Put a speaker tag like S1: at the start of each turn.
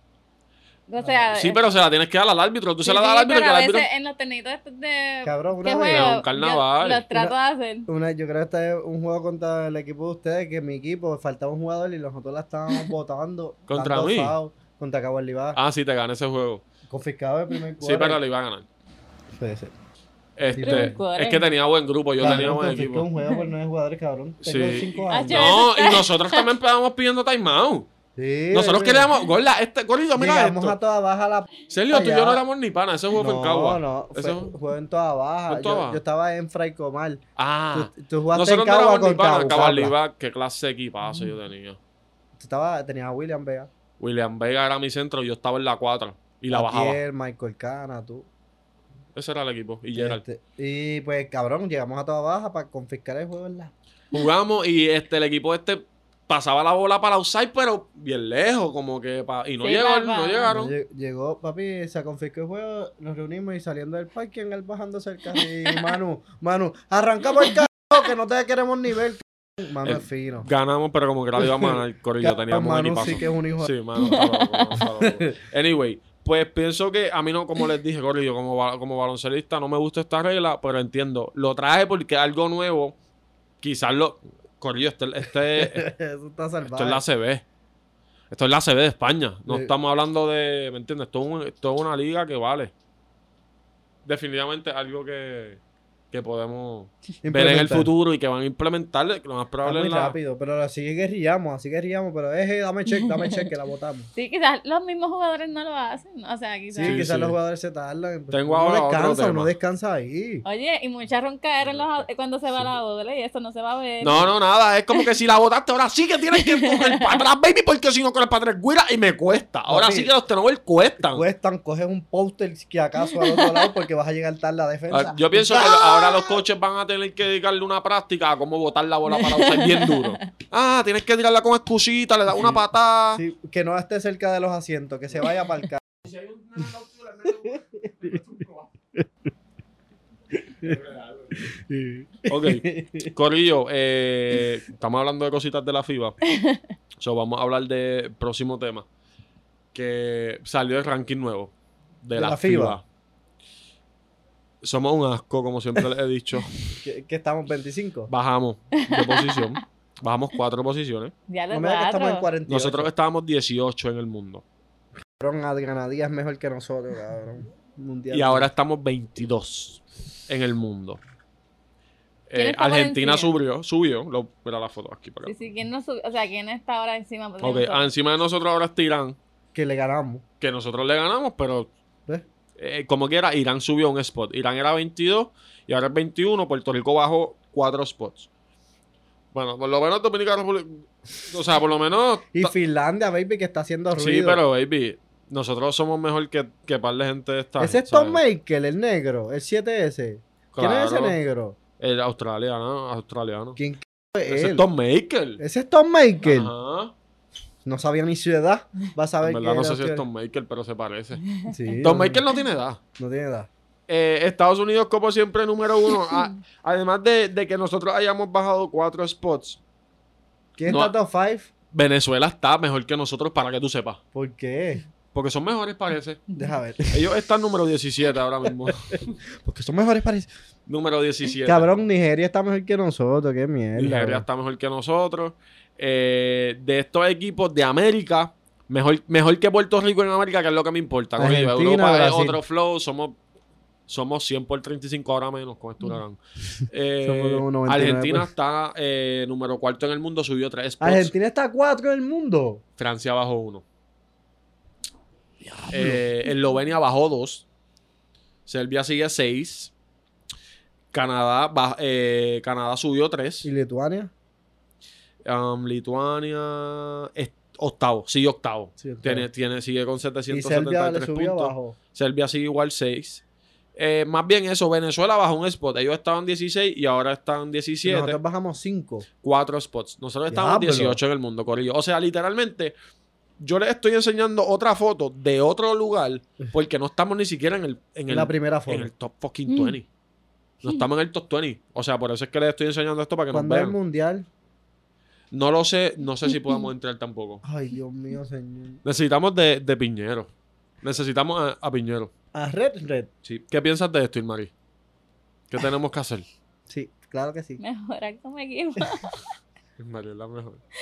S1: O sea,
S2: Sí, pero se la tienes que dar al árbitro. Tú
S1: Ah, eh. sí,
S2: se la das
S1: sí,
S2: al árbitro y
S1: pero
S2: el
S1: a
S2: árbitro.
S1: veces en los torneitos estos de
S3: Cabrón,
S1: que
S3: una vez.
S2: juega?
S1: juego,
S2: Un carnaval.
S1: yo los trato de hacer.
S3: Una, yo creo que este es un juego contra el equipo de ustedes, que mi equipo faltaba un jugador y nosotros la estábamos votando.
S2: ¿Contra mí?
S3: contra Cabo Olivá.
S2: Ah, sí, te gané ese juego.
S3: Confiscado el primer
S2: Sí, pero
S3: quarter.
S2: le iba a ganar.
S3: Puede ser.
S2: Este,
S1: Primer quarter.
S2: es que tenía buen grupo, yo
S3: Cabrón,
S2: tenía buen
S3: confiscó
S2: equipo.
S3: un juego por nueve jugadores, cabrón. Tengo
S2: Sí.
S3: cinco
S1: Ah,
S3: años.
S1: yo-
S2: No, y nosotros también estábamos pidiendo timeout.
S3: Sí,
S2: Nosotros
S3: baby.
S2: queríamos. Gorla, este, Gorlito, mira
S3: Llegamos
S2: esto.
S3: a toda baja la...
S2: Sergio, tú y yo
S3: allá.
S2: no éramos ni pana. Ese juego fue en Cagua.
S3: No, no, fue,
S2: Eso-
S3: fue en toda baja.
S2: ¿Fue en toda
S3: yo,
S2: baja?
S3: yo estaba en Fray Comal.
S2: Ah,
S3: tú, tú jugaste en
S2: nosotros no
S3: Cagua
S2: éramos ni
S3: con
S2: pana.
S3: Cabo. Cabla.
S2: Cabalibá, qué clase de equipazo yo tenía.
S3: Tú estabas, tenías a William Vega.
S2: William Vega era mi centro, yo estaba en la 4 y la bajaba.
S3: Javier, Michael Cana, tú.
S2: Ese era el equipo. Y Gerald.
S3: Este, y pues, cabrón, llegamos a toda baja para confiscar el juego, ¿verdad?
S2: Jugamos y este, el equipo este pasaba la bola para outside, pero bien lejos, como que. pa- Y no,
S1: Sí,
S2: llegó,
S1: papá.
S2: no llegaron.
S3: Lle- Llegó, papi, se confiscó el juego, nos reunimos y saliendo del parque, en él bajándose el carro. Y Manu, Manu, arrancamos el carro que no te queremos ni ver. cabrón. Manu
S2: Eh,
S3: es fino.
S2: Ganamos, pero como que la íbamos a ganar, Corillo.
S3: Cabrón,
S2: Teníamos un
S3: Manu
S2: equipazo.
S3: sí que es un hijo de-
S2: Sí, mano, está loco, mano, está loco. Anyway, pues pienso que a mí no, como les dije, Corillo, como, ba- como baloncelista, no me gusta esta regla, pero entiendo. Lo traje porque algo nuevo, quizás lo. Corillo, este, este,
S3: Eso está
S2: esto
S3: salvaje.
S2: es la CB. Esto es la CB de España. No
S3: Sí.
S2: estamos hablando de. ¿Me entiendes? Esto es, un- esto es una liga que vale. Definitivamente algo que, que podemos ver en el
S3: Implementar.
S2: futuro y que van a implementar lo más
S3: Está
S2: probable
S3: muy
S2: en la-
S3: rápido, pero así guerrillamos, así guerrillamos, pero es, eh, dame check, dame check, que la botamos.
S1: Sí, quizás los mismos jugadores no lo hacen. O sea, quizás.
S3: Sí,
S2: Sí,
S3: quizás
S2: sí.
S3: los jugadores se tardan. pero
S2: Tengo
S3: uno
S2: ahora otro
S3: descansa,
S2: tema.
S3: uno descansa ahí.
S1: Oye, y muchas roncaderas en los- cuando se va la bola y eso no se va a ver.
S2: No, no, nada. Es como que si la botaste, ahora sí que tienes que coger para atrás, baby, porque si no corres para atrás, güira, y me cuesta. Ahora
S3: Papi,
S2: sí que los tenovers cuestan.
S3: Cuestan, coges un póster que acaso al otro lado porque vas a llegar tarde a la
S2: Ah,
S3: defensa.
S2: Yo pienso que lo- ahora los coaches van a tener que dedicarle una práctica a cómo botar la bola para usar bien duro. Ah, tienes que tirarla con excusita, le das una patada.
S3: Sí, que no esté cerca de los asientos, que se vaya para el carro.
S2: Ok, Corillo, eh, estamos hablando de cositas de la FIBA. So, vamos a hablar del próximo tema. Que salió el ranking nuevo de, la, FIBA. Somos un asco, como siempre les he dicho.
S3: que, que estamos 25.
S2: Bajamos de posición. Bajamos cuatro posiciones.
S1: Ya los
S3: No me digas que
S1: cuatro.
S3: estamos en 48.
S2: Nosotros estábamos 18 en el mundo.
S3: Cabrón, Adriana Díaz es mejor que nosotros, cabrón. Mundial.
S2: Y ahora estamos 22 en el mundo.
S1: ¿Quién
S2: Eh,
S1: está por
S2: Argentina
S1: encima?
S2: subió, subió. Lo, mira la foto aquí para acá.
S1: Sí, sí, ¿quién no sub- O sea, ¿quién está ahora encima? Pues, Porque
S2: Ok,
S1: nosotros-
S2: ah, encima de nosotros ahora está Irán,
S3: Que le ganamos.
S2: que nosotros le ganamos, pero
S3: ¿Ves?
S2: eh, como quiera, Irán subió un spot. Irán era 22 y ahora es 21. Puerto Rico bajó cuatro spots. Bueno, por lo menos Dominicana República- O sea, por lo menos.
S3: Y Finlandia, baby, que está haciendo ruido.
S2: Sí, pero baby, nosotros somos mejor que, que par de gente de esta.
S3: Ese es
S2: ¿sabes?
S3: Tom Maker, el negro, el 7S. ¿Quién es ese
S2: Claro,
S3: negro?
S2: El australiano, australiano.
S3: ¿Quién c- es
S2: Ese
S3: él?
S2: es Tom Maker.
S3: Ese es Tom Maker.
S2: Ajá.
S3: No sabía ni su edad. Vas a ver
S2: En verdad
S3: que
S2: no
S3: era
S2: sé si es
S3: fiel.
S2: Tom Maker, pero se parece.
S3: Sí,
S2: Tom
S3: no-
S2: Maker no tiene edad.
S3: No tiene edad.
S2: Eh, Estados Unidos, como siempre, número uno. A- además de, de que nosotros hayamos bajado cuatro spots,
S3: ¿Quién
S2: No,
S3: está top 5?
S2: Venezuela está mejor que nosotros, para que tú sepas.
S3: ¿Por qué?
S2: Porque son mejores, parece.
S3: Deja ver.
S2: Ellos están número 17 ahora mismo.
S3: Porque son mejores parece.
S2: número 17.
S3: Cabrón, Nigeria está mejor que nosotros. Qué mierda.
S2: Nigeria
S3: bro.
S2: está mejor que nosotros. Eh, de estos equipos de América, mejor, mejor que Puerto Rico en América, que es lo que me importa. coño.
S3: Argentina,
S2: Europa es
S3: Brasil.
S2: otro flow. Somos, somos 100 por 35 ahora menos con este huracán. Eh,
S3: Mm. Somos como 99
S2: Argentina
S3: por-
S2: está eh, número cuarto en el mundo, subió tres spots.
S3: Argentina está 4 en el mundo.
S2: Francia bajó uno. Eh, Eslovenia bajó dos. Serbia sigue seis. Canadá, baj- eh, Canadá subió tres.
S3: ¿Y Lituania?
S2: Um, Lituania es octavo, sigue octavo.
S3: Sí, octavo.
S2: Tiene, tiene, sigue con
S3: Y Serbia le
S2: 773
S3: subió
S2: puntos.
S3: abajo.
S2: Serbia sigue igual 6. más bien eso, Venezuela bajó un spot. Ellos estaban 16 y ahora están 17.
S3: Nosotros bajamos 5.
S2: Cuatro spots. Nosotros estamos
S3: Diablo.
S2: 18 en el mundo, Corillo. O sea, literalmente, yo les estoy enseñando otra foto de otro lugar porque no estamos ni siquiera en el, en el,
S3: La primera
S2: en
S3: foto.
S2: el top fucking 20. No estamos en el top 20. O sea, por eso es que les estoy enseñando esto para que nos
S3: Cuando es el
S2: vean.
S3: mundial.
S2: No lo sé, no sé si podamos entrar tampoco.
S3: Ay, Dios mío, señor.
S2: Necesitamos de, de Piñero. Necesitamos a, a Piñero.
S3: A Ah, Red Red.
S2: Sí. ¿Qué piensas de esto, Ilmari? ¿Qué tenemos que hacer?
S3: Sí, claro que sí.
S1: Mejorar como equipo.
S2: Ilmari es la mejor.